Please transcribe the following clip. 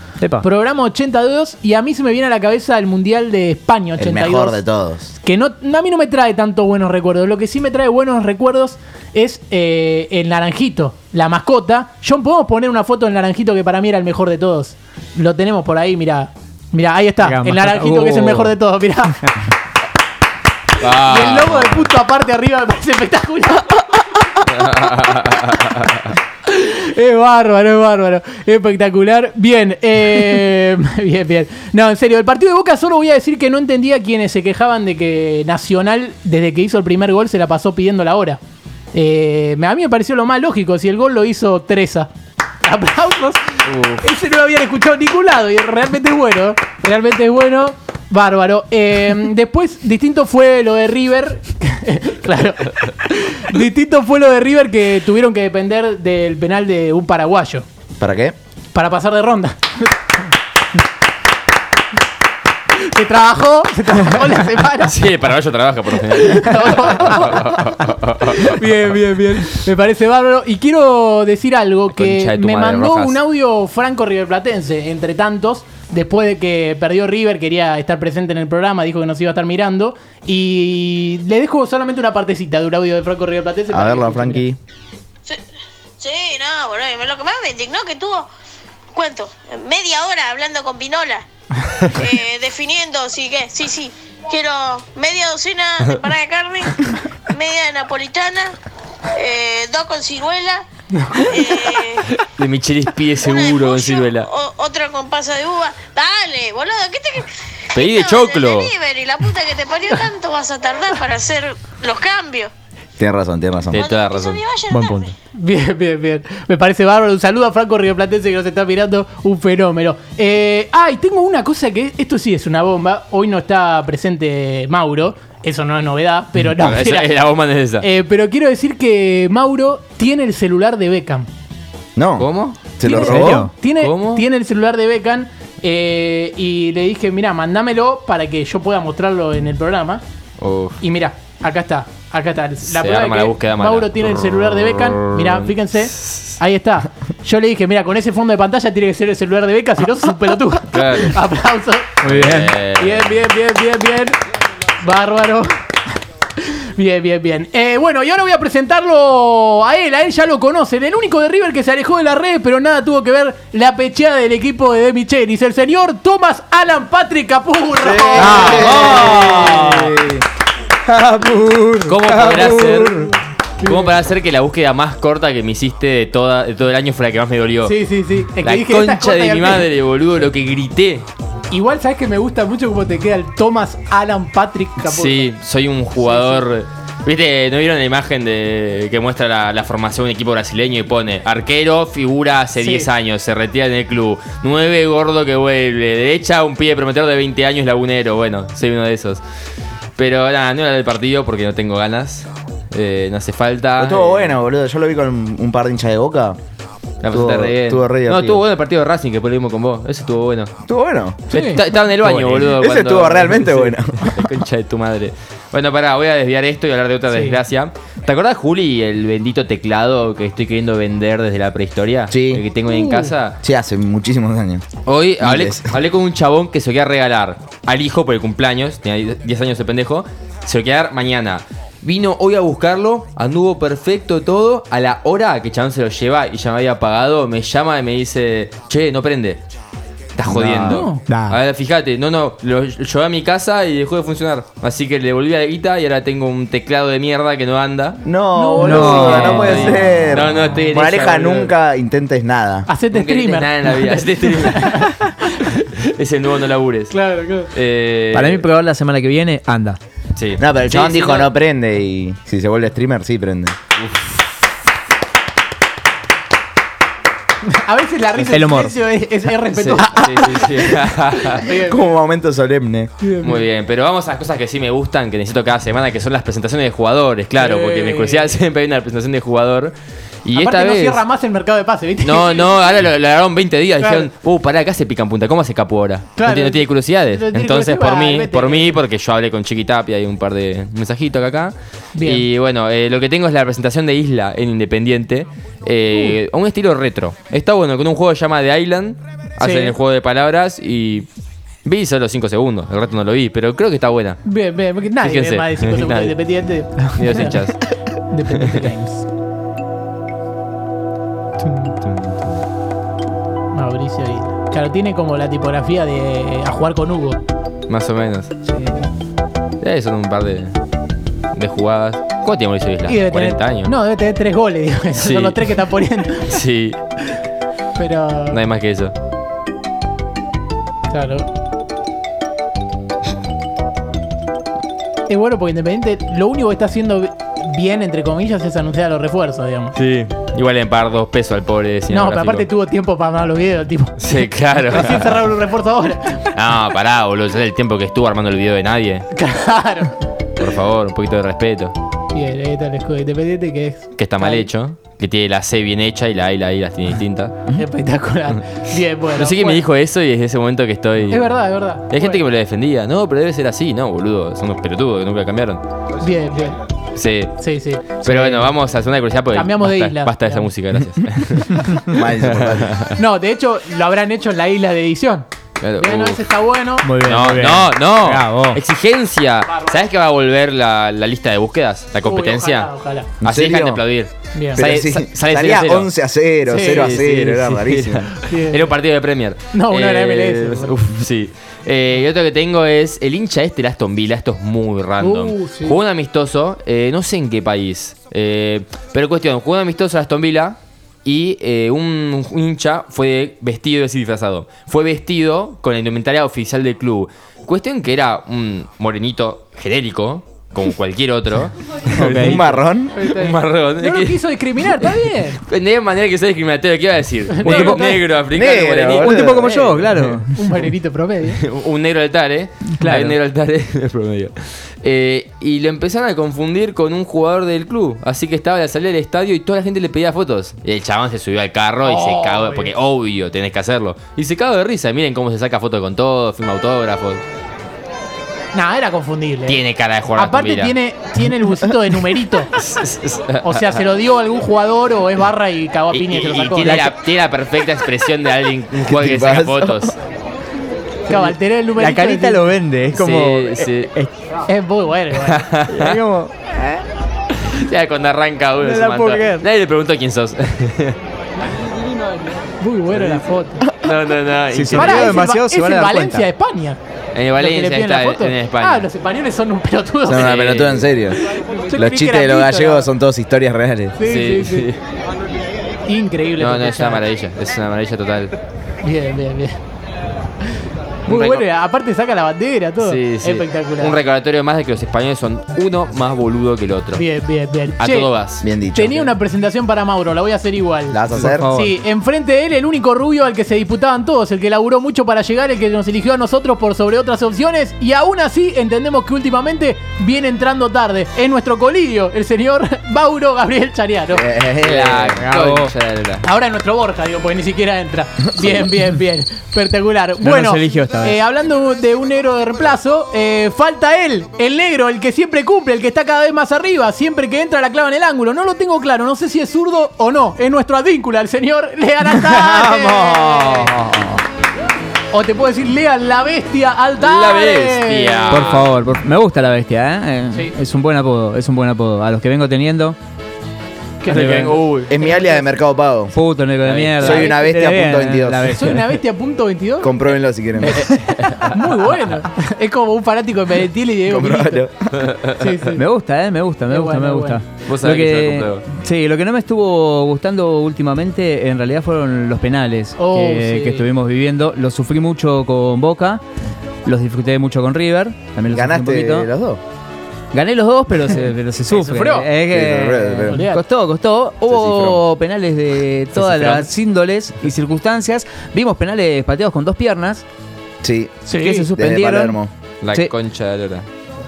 Epa. Programa 82 y a mí se me viene a la cabeza el Mundial de España El 82. mejor de todos. Que no, a mí no me trae tantos buenos recuerdos. Lo que sí me trae buenos recuerdos es eh, el naranjito, la mascota. John, ¿podemos poner una foto del naranjito que para mí era el mejor de todos? Lo tenemos por ahí, mirá. Mirá, ahí está. Mirá, el mascota. naranjito que es el Oh. mejor de todos, mirá. Ah. Y el logo de punto aparte arriba me parece espectacular. Es bárbaro, es bárbaro. Espectacular. Bien, eh, bien, bien. No, en serio, el partido de Boca solo voy a decir que no entendía quienes se quejaban de que Nacional, desde que hizo el primer gol, se la pasó pidiendo la hora. Eh, a mí me pareció lo más lógico, si el gol lo hizo Teresa. Aplausos. Ese no lo habían escuchado en ningún lado y realmente es bueno. ¿eh? Realmente es bueno. Bárbaro. Eh, después, distinto fue lo de River. claro. distinto fue lo de River que tuvieron que depender del penal de un paraguayo ¿Para qué? para pasar de ronda. se trabajó, se trabajó la semana. Sí, el paraguayo trabaja por lo general. bien, bien, bien. Me parece bárbaro. Y quiero decir algo Concha que de tu me madre, mandó Rojas. un audio Franco Riverplatense, entre tantos. Después de que perdió River, quería estar presente en el programa, dijo que nos iba a estar mirando. Y le dejo solamente una partecita de un audio de Franco Riverplatense. A para que verlo, escuchen. Frankie. Sí, sí, no, boludo. y Lo que más me indignó que tuvo, ¿cuánto? Media hora hablando con Pinola. eh, definiendo, sí, que, sí, sí. Quiero media docena de parada de carne, media de napolitana, eh, dos con ciruela. eh, De Michelis pide una de seguro, pollo, con ciruela. o- otra con pasa de uva. Dale, boludo, ¿qué te Pedí de Estamos en el choclo. delivery, la puta que te parió tanto vas a tardar para hacer los cambios. Tienes razón, tienes razón. Tienes toda la Eso razón. me vayan Buen tarde. punto. Bien, bien, bien. Me parece bárbaro. Un saludo a Franco Rioplatense que nos está mirando. Un fenómeno. Eh, ah, y tengo una cosa que esto sí es una bomba. Hoy no está presente Mauro. Eso no es novedad, pero no. Ah, esa- era- la bomba no es esa. Eh, pero quiero decir que Mauro tiene el celular de Beckham. No. ¿Cómo? ¿Se lo Tiene- robó? serio? Tiene, ¿Cómo? tiene el celular de Beckham eh, y le dije, mira, mandámelo para que yo pueda mostrarlo en el programa. Uf. Y mira, acá está. Acá está. La Se prueba de arma que la búsqueda mala. Mauro tiene el celular de Beckham. Mira, fíjense. Ahí está. Yo le dije, mira, con ese fondo de pantalla tiene que ser el celular de Beckham, si no, es un pelotudo. Claro. Aplauso. Muy bien. Eh, Bien, bien, bien, bien, bien. Bárbaro. Bien, bien, bien. Eh, bueno, y ahora voy a presentarlo a él, a él ya lo conocen. El único de River que se alejó de la red, pero nada tuvo que ver la pecheada del equipo de Demichelis. El señor Thomas Alan Patrick Capurro. ¡Vamos! Capur, ¿Cómo podrá Capur. ser? ¿Cómo podrá ser que la búsqueda más corta que me hiciste de, toda, de todo el año fue la que más me dolió? Sí, sí, sí. Es que La dije, esta es concha corta y de al mi pie. madre, boludo, lo que grité. Igual sabes que me gusta mucho cómo te queda el Thomas Alan Patrick Capurro. Sí, soy un jugador. ¿Viste? ¿No vieron la imagen de que muestra la, la formación de un equipo brasileño y pone arquero, figura hace Sí. 10 años, se retira en el club, 9 gordo que vuelve, derecha un pibe prometedor de 20 años lagunero, bueno, soy uno de esos. Pero nada, no era del partido porque no tengo ganas, eh, no hace falta. Pero estuvo eh, bueno, boludo. Yo lo vi con un par de hinchas de boca. La Estuvo- pasaste re bien. estuvo re No, divertido. estuvo bueno el partido de Racing que perdimos con vos, eso estuvo bueno. Estuvo bueno. Está- Estaba en el baño, boludo. Ese cuando- estuvo realmente Sí. bueno. La concha de tu madre. Bueno, pará, voy a desviar esto y hablar de otra Sí. desgracia. ¿Te acordás, Juli, el bendito teclado que estoy queriendo vender desde la prehistoria? Sí. El que tengo Uh. ahí en casa. Sí, hace muchísimos años. Hoy hablé, Miles. hablé con un chabón que se lo quería regalar al hijo por el cumpleaños, tenía 10 años de pendejo, se lo quería dar mañana. Vino hoy a buscarlo, anduvo perfecto todo, a la hora que el chabón se lo lleva y ya me había pagado, me llama y me dice, che, no prende. Estás jodiendo. No. A ver, fíjate, no, no, lo llevé a mi casa y dejó de funcionar. Así que le volví a la guita y ahora tengo un teclado de mierda que no anda. No, No, boludo, no. Ah, no, puede Estoy- ser. No, no, estoy en Moraleja, esa, boludo. nunca intentes nada. Este Hacete Nunca streamer. hiciste nada en la vida, hacete streamer. Ese nuevo no labures. Claro, claro. Eh, Para mí, probar la semana que viene, anda. Sí. No, pero el Sí, chabón sí, dijo no prende y si se vuelve streamer, sí prende. A veces la risa El en humor. silencio es, es, es Sí, Ah. respetuosa. sí, sí, sí. Bien, Como un momento solemne. Muy bien, pero vamos a las cosas que sí me gustan, que necesito cada semana, que son las presentaciones de jugadores, claro, porque en el Crucial siempre hay una presentación de jugador. Y Aparte esta no vez. cierra más el mercado de pase, ¿viste? No, no, ahora lo, lo agarraron 20 días. Claro. Dijeron, uh, pará, acá se pican punta. ¿Cómo hace Capu ahora? No Claro. tiene- No, tiene curiosidades. No tiene Entonces, curiosidad, por mí, vete. por mí, porque yo hablé con Chiqui Tapia y un par de mensajitos acá. acá. Bien. Y bueno, eh, lo que tengo es la presentación de Isla en Independiente. eh, A un estilo retro. Está bueno, con un juego que se llama The Island. Hacen el juego de palabras y. Vi solo 5 segundos, el resto no lo vi, pero creo que está buena. Bien, bien, porque nadie Fíjense. ve más de 5 segundos Nadie. independiente. Y los hinchas. Independiente Games. Mauricio Isla. Claro, tiene como la tipografía de eh, a jugar con Hugo. Más o menos. Eh, son un par de, de jugadas. ¿Cuánto tiene Mauricio Isla? Y debe 40 tener, años. No, debe tener tres goles, digo. esos Sí. Son los tres que está poniendo. Sí, Pero. no hay más que eso. Claro. Es bueno porque Independiente lo único que está haciendo bien, entre comillas, es anunciar los refuerzos, digamos. Sí. Igual en par dos pesos al No, pobre pero cinematográfico. aparte tuvo tiempo para armar los videos, tipo. Sí, claro. Recién cerraron un refuerzo ahora. No, pará, boludo. Es el tiempo que estuvo armando el video de nadie. Claro. Por favor, un poquito de respeto. Bien, ahí está el escudo independiente que es Que está mal hecho. Que tiene la C bien hecha y la A y la I las tiene distintas. espectacular. Bien, bueno. Pero sí que me Ah. bueno. dijo eso y desde ese momento que estoy. Es verdad, es verdad. Y Hay gente que me lo defendía. No, pero debe ser así. No, boludo. Son unos pelotudos que nunca cambiaron. que. Bien, bien. Sí. Sí, sí. Pero bueno, vamos a hacer una curiosidad porque. Cambiamos de basta- isla. Basta de esa música, gracias. Mal insoportable. No, de hecho, lo habrán hecho en la isla de edición. Claro, Bueno, uh. ese está bueno. Muy bien. No, muy bien. no, no. Bravo. Exigencia. ¿Sabes que va a volver la, la lista de búsquedas? La Uy, competencia. ojalá, ojalá. Así ¿En serio? dejan de aplaudir. Bien. Pero Sale- sí, sa- sale salía 0-0. 11 a 0, Sí, 0 a Sí, 0, era sí, rarísimo. Bien. Era un partido de Premier. No, uno era MLS. uf, sí. Eh, y otro que tengo es el hincha este, el Aston Villa. Esto es muy random. Uh, sí. Jugó un amistoso, eh, no sé en qué país. Eh, pero cuestión, jugó un amistoso el Aston Villa y eh, un, un hincha fue vestido, es decir, disfrazado. Fue vestido con la indumentaria oficial del club. Cuestión que era un morenito genérico. como cualquier otro. Ok. ¿Un marrón? Un marrón. No lo quiso discriminar, está bien. De manera que sea discriminatorio, ¿qué iba a decir? Negro, negro, africano, Negro, morenito. boludo. Un tipo como yo, claro. Un marinito promedio. un negro altar, ¿eh? Claro. Hay Un negro altar, ¿eh? El promedio. Eh, y lo empezaron a confundir con un jugador del club. Así que estaba a la salida del estadio y toda la gente le pedía fotos. Y el chabón se subió al carro y se cagó. Porque obvio, tenés que hacerlo. Y se cagó de risa. Y Miren cómo se saca fotos con todo, firma autógrafos. Nah, era confundible. Tiene cara de jugador Aparte mira. tiene, tiene el busito de numerito. O sea, se lo dio a algún jugador o es barra y cagó a Y, piña y se lo y- y sacó. tiene, la, tiene la perfecta expresión de alguien, un jugador que saca tipazo. fotos. Claro, alteró el numerito. La carita del- lo vende, es como. Sí, sí. eh, eh, Es muy bueno. igual. es como- Ya cuando arranca uno No se la manda. puedo creer. Nadie le preguntó quién sos. Muy buena la foto. no, no, no. Sí, sí. increíble. Pará, río es el demasiado Va- se es van a el dar Valencia cuenta. de España. En lo que le Valencia piden la está foto. en España. Ah, los españoles son un pelotudo. Son una Sí. pelotuda en serio. creí Los que chistes era de los pito, la- gallegos son todos historias reales. Sí, sí, sí. Increíble. No, no, porque es una ya- maravilla, es una maravilla total. Bien, bien, bien. Un Muy reco- bueno, y aparte saca la bandera, todo. Sí, sí. Espectacular. Un recordatorio más de que los españoles son uno más boludo que el otro. bien, bien, bien. A Che, todo vas. Bien dicho. Tenía una presentación para Mauro, la voy a hacer igual. ¿La vas a hacer? favor. Sí, enfrente de él el único rubio al que se disputaban todos, el que laburó mucho para llegar, el que nos eligió a nosotros por sobre otras opciones y aún así entendemos que últimamente viene entrando tarde. Es nuestro colidio, el señor Mauro Gabriel Chariano. La Eh, bravo. concha de la- Ahora en nuestro Borja, digo, porque ni siquiera entra. Bien, bien, bien. Espectacular. No bueno, nos eligió esta vez. eh, hablando de un negro de reemplazo, eh, falta él, el negro, el que siempre cumple, el que está cada vez más arriba, siempre que entra la clava en el ángulo. No lo tengo claro, no sé si es zurdo o no. Es nuestro advíncula, el señor Lean Altare. O te puedo decir, Lean la bestia Altare. La bestia. Por favor, por- me gusta la bestia, ¿eh? Eh, Sí. Es un buen apodo, es un buen apodo. A los que vengo teniendo, Que Ahí vengo. Uy. Es mi alias de Mercado Pago. puto negro de mierda. Soy una bestia, Bien, ¿eh? punto 22. la bestia. Soy una bestia punto 22. Compruébenlo si quieren. Muy bueno. Es como un fanático de Medellín y Diego Compruébenlo. Milito. Sí, sí. Me gusta, eh, me gusta, me Es gusta, bueno, me es gusta. Vos sabés Lo que yo lo compruebo. Sí, lo que no me estuvo gustando últimamente en realidad fueron los penales Oh, que, sí. que estuvimos viviendo. Los sufrí mucho con Boca, los disfruté mucho con River. También los sufrí ¿Ganaste un poquito. los dos? Gané los dos, pero se, pero se sufre. sufrió. Es que- Sí, se sufrió, pero- costó, costó. Hubo penales de todas cifró. las índoles y circunstancias. Vimos penales pateados con dos piernas Sí. Sí. que se Desde suspendieron. Palermo. La Sí. concha de la lora.